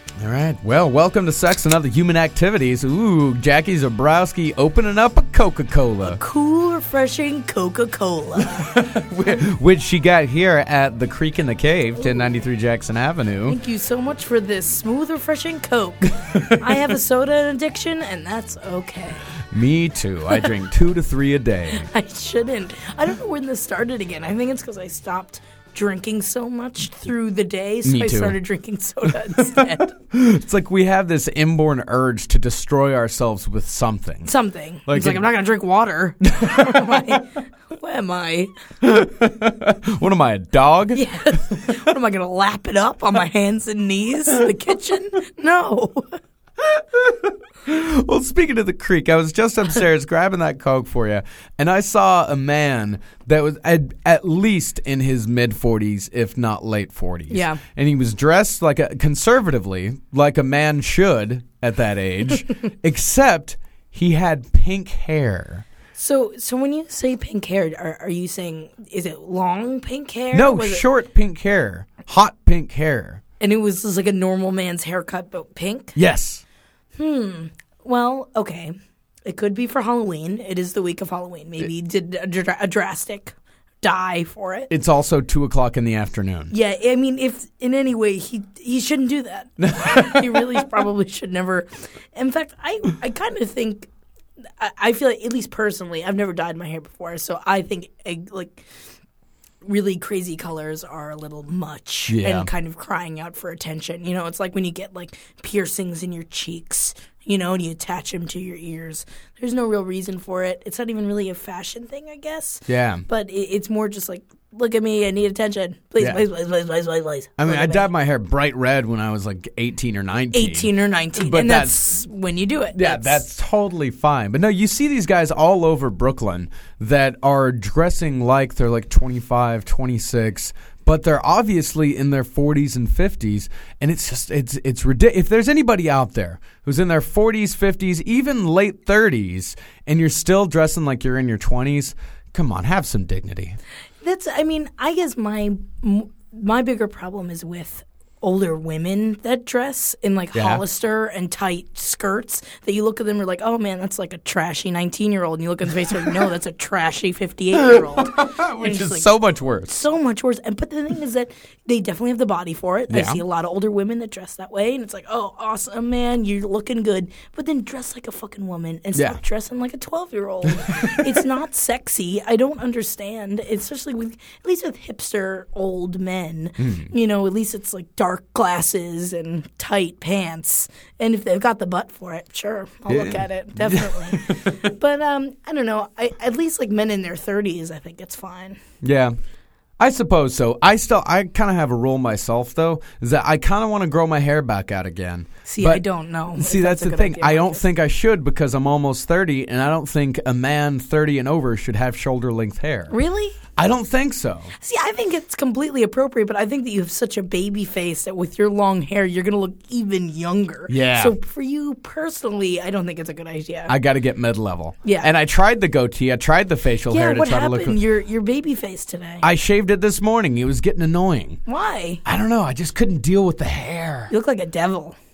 All right. Well, welcome to Sex and Other Human Activities. Ooh, Jackie Zabrowski opening up a Coca Cola, Cool, refreshing Coca Cola. which she got here at the Creek in the Cave, 1093 Jackson Avenue. Thank you so much for this smooth, refreshing Coke. I have a soda addiction, and that's okay. Me too. I drink two to three a day. I shouldn't. I don't know when this started again. I think it's because I stopped drinking so much through the day, so Me I too. started drinking soda instead. It's like we have this inborn urge to destroy ourselves with something. Something. Like it's like, it- I'm not going to drink water. Why- What am I? What am I, a dog? Yeah. what am I going to lap it up on my hands and knees in the kitchen? No. Well, speaking of the creek, I was just upstairs grabbing that Coke for you, and I saw a man that was at, at least in his mid 40s, if not late 40s. Yeah. And he was dressed like a conservatively, like a man should at that age, except he had pink hair. So, so when you say pink hair, are, are you saying is it long pink hair? No, Was it- short pink hair, hot pink hair. and it was just like a normal man's haircut, but pink. Yes. Well, okay, it could be for Halloween. It is the week of Halloween. Maybe he did a, dr- a drastic dye for it. It's also two o'clock in the afternoon. Yeah, I mean, if in any way he he shouldn't do that. he really probably should never. In fact, I I kind of think I, I feel like at least personally, I've never dyed my hair before, so I think eh, like really crazy colors are a little much Yeah. and kind of crying out for attention. You know, it's like when you get like piercings in your cheeks. You know, and you attach them to your ears. There's no real reason for it. It's not even really a fashion thing, I guess Yeah. but it, it's more just like, look at me, I need attention. Please, Yeah. please, please, please, please, please, please. I mean, Look I at me. dyed my hair bright red when I was like 18 or 19. 18 or 19. But and that's, when you do it. Yeah, that's, totally fine. But no, you see these guys all over Brooklyn that are dressing like they're like 25, 26, but they're obviously in their 40s and 50s, and it's just it's it's ridiculous. If there's anybody out there who's in their 40s, 50s, even late 30s, and you're still dressing like you're in your 20s, come on, have some dignity. That's, I mean, I guess my m- my bigger problem is with older women that dress in like Yeah. Hollister and tight skirts that you look at them and you're like, oh man, that's like a trashy 19 year old. And you look in the face and you're like, no, that's a trashy 58 year old. Which is so much worse. so much worse. And but the thing is that they definitely have the body for it. I Yeah. see a lot of older women that dress that way, and it's like, oh, awesome, man, you're looking good. But then dress like a fucking woman and stop Yeah. dressing like a twelve year old. it's not sexy. I don't understand, especially with at least with hipster old men. Hmm. You know, at least it's like dark glasses and tight pants. And if they've got the butt for it, sure, I'll look at it definitely. but um, I don't know. I, at least like men in their thirties, I think it's fine. Yeah. I suppose so. I still, I kind of have a rule myself though, is that I kind of want to grow my hair back out again. See, I But- don't know. if See, that's, a the good thing. idea, I don't Marcus. think I should because I'm almost 30, and I don't think a man 30 and over should have shoulder length hair. Really? I don't think so. See, I think it's completely appropriate, but I think that you have such a baby face that with your long hair, you're going to look even younger. Yeah. So for you personally, I don't think it's a good idea. I got to get mid level. Yeah. And I tried the goatee, I tried the facial yeah, hair to what try happened? to look. Your your baby face today. I shaved it this morning. It was getting annoying. Why? I don't know. I just couldn't deal with the hair. You look like a devil.